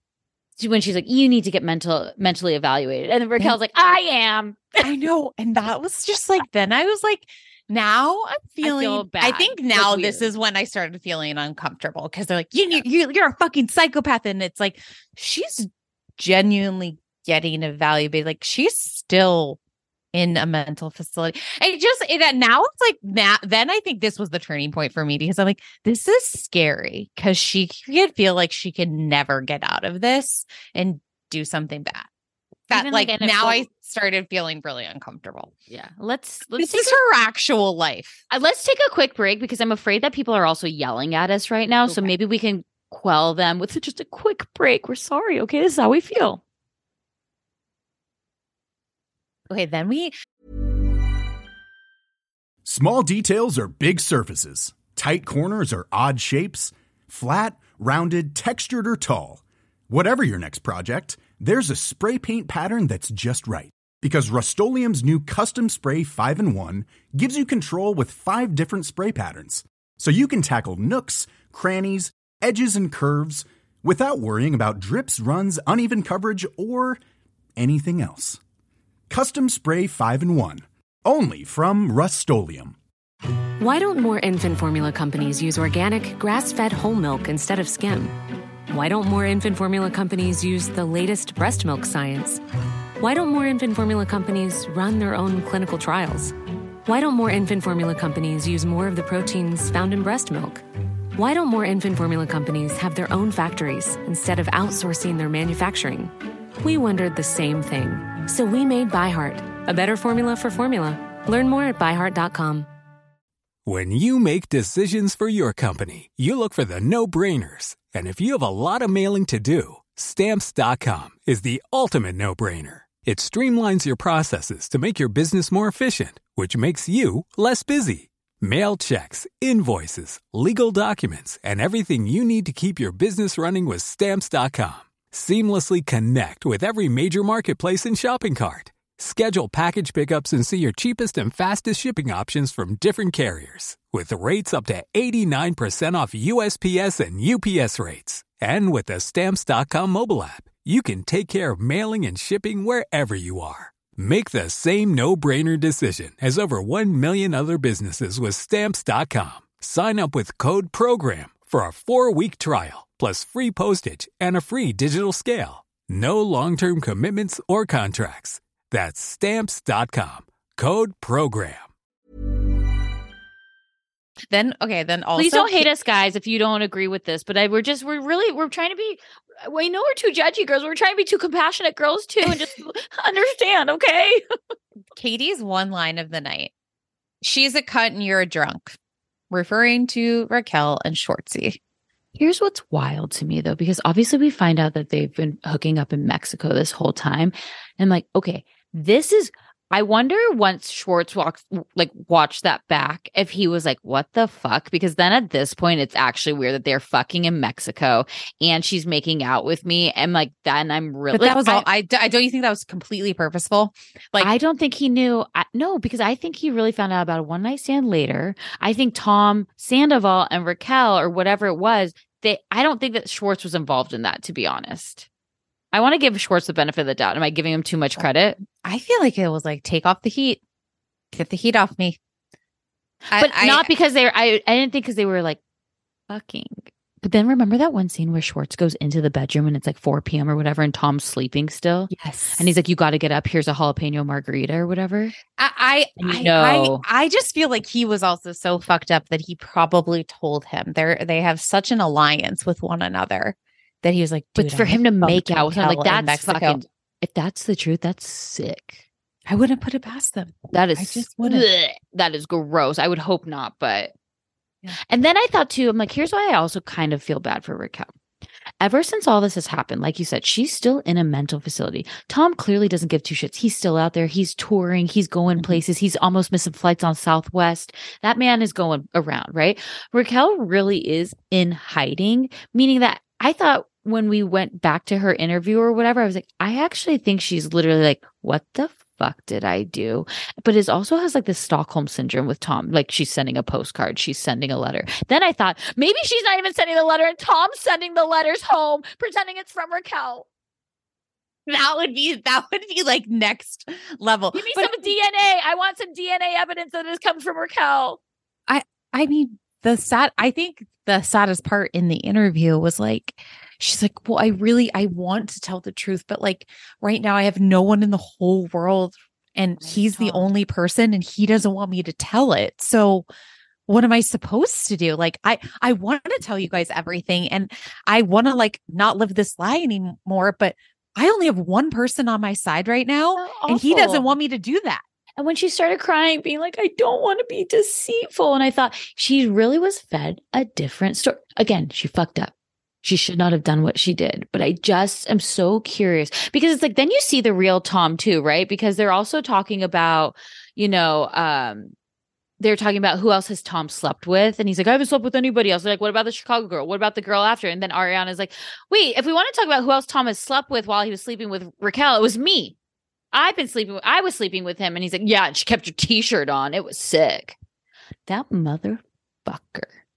When she's like, you need to get mental mentally evaluated. And then Raquel's like, I am. I know, and that was just like then I was like. Now I'm feeling. I, bad. think Like, now this weird. is when I started feeling uncomfortable because they're like, you, you, you, you're a fucking psychopath, and it's like she's genuinely getting evaluated. Like she's still in a mental facility. And just it, now it's like that. Then I think this was the turning point for me because I'm like, this is scary because she could feel like she can never get out of this and do something bad. That Even, like, like, now I started feeling really uncomfortable. Yeah. Let's let's This is a, her actual life. uh, let's take a quick break because I'm afraid that people are also yelling at us right now. So maybe we can quell them with just a quick break. We're sorry. Okay. This is how we feel. Okay, then we Small details are big surfaces. Tight corners are odd shapes. Flat, rounded, textured, or tall. Whatever your next project, there's a spray paint pattern that's just right. Because Rust new Custom Spray 5 in 1 gives you control with five different spray patterns. So you can tackle nooks, crannies, edges, and curves without worrying about drips, runs, uneven coverage, or anything else. Custom Spray 5 in 1. Only from Rust Why don't more infant formula companies use organic, grass fed whole milk instead of skim? Why don't more infant formula companies use the latest breast milk science? Why don't more infant formula companies run their own clinical trials? Why don't more infant formula companies use more of the proteins found in breast milk? Why don't more infant formula companies have their own factories instead of outsourcing their manufacturing? We wondered the same thing. So we made ByHeart, a better formula for formula. Learn more at byheart.com. When you make decisions for your company, you look for the no brainers. And if you have a lot of mailing to do, stamps.com is the ultimate no brainer. It streamlines your processes to make your business more efficient, which makes you less busy. Mail checks, invoices, legal documents, and everything you need to keep your business running with stamps.com. Seamlessly connect with every major marketplace and shopping cart. Schedule package pickups and see your cheapest and fastest shipping options from different carriers with rates up to 89% off USPS and UPS rates. And with the stamps.com mobile app, you can take care of mailing and shipping wherever you are. Make the same no-brainer decision as over 1 million other businesses with stamps.com. Sign up with code program for a 4-week trial plus free postage and a free digital scale. No long-term commitments or contracts. That's stamps.com. Code program. Then okay, then also Please don't hate us, guys, if you don't agree with this. But I, we're just we're really we're trying to be. We know we're two judgey girls. We're trying to be too compassionate girls too, and just understand. Okay. Katie's one line of the night. She's a cunt and you're a drunk, referring to Raquel and Schwartzy. Here's what's wild to me though, because obviously we find out that they've been hooking up in Mexico this whole time. And like, okay, this is I wonder once Schwartz walks like watched that back if he was like, what the fuck? Because then at this point it's actually weird that they're fucking in Mexico and she's making out with me. And like then I'm really But that was I, all. I, I don't you think that was completely purposeful? Like I don't think he knew. I, no, because I think he really found out about a one night stand later. I think Tom Sandoval and Raquel or whatever it was, they I don't think that Schwartz was involved in that, to be honest. I want to give Schwartz the benefit of the doubt. Am I giving him too much credit? I feel like it was like take off the heat, get the heat off me. But I- not because they were, I, I didn't think because they were like fucking. But then remember that one scene where Schwartz goes into the bedroom and it's like 4 p.m. or whatever, and Tom's sleeping still. Yes, And he's like, You got to get up. Here's a jalapeno margarita or whatever. I I, I, know. I I just feel like he was also so fucked up that he probably told him They're they have such an alliance with one another that he was like, But for I him to make out with him, like that's fucking. If that's the truth, that's sick. I wouldn't put it past them. That is I just wouldn't. Blech. that is gross. I would hope not, but Yeah. and then I thought too, I'm like, here's why I also kind of feel bad for Raquel. Ever since all this has happened, like you said, she's still in a mental facility. Tom clearly doesn't give two shits. He's still out there. He's touring. He's going Mm-hmm. places. He's almost missing flights on Southwest. That man is going around, right? Raquel really is in hiding, meaning that I thought when we went back to her interview or whatever, I was like, I actually think she's literally like, what the fuck did I do? But it also has like this Stockholm syndrome with Tom. Like she's sending a postcard, she's sending a letter. Then I thought maybe she's not even sending the letter and Tom's sending the letters home, pretending it's from Raquel. That would be that would be like next level. Give me But- some DNA. I want some DNA evidence that this comes from Raquel. I I mean, the sad, I think the saddest part in the interview was like, she's like, well, I really, I want to tell the truth, but like right now I have no one in the whole world and he's the only person and he doesn't want me to tell it. So what am I supposed to do? Like, I, I want to tell you guys everything and I want to like not live this lie anymore, but I only have one person on my side right now and he doesn't want me to do that. And when she started crying, being like, I don't want to be deceitful. And I thought she really was fed a different story. Again, she fucked up. She should not have done what she did. But I just am so curious because it's like, then you see the real Tom too, right? Because they're also talking about, you know, um, they're talking about who else has Tom slept with. And he's like, I haven't slept with anybody else. They're like, what about the Chicago girl? What about the girl after? And then Ariana's like, wait, if we want to talk about who else Tom has slept with while he was sleeping with Raquel, it was me. I've been sleeping with, I was sleeping with him. And he's like, yeah, and she kept her t-shirt on. It was sick. That motherfucker.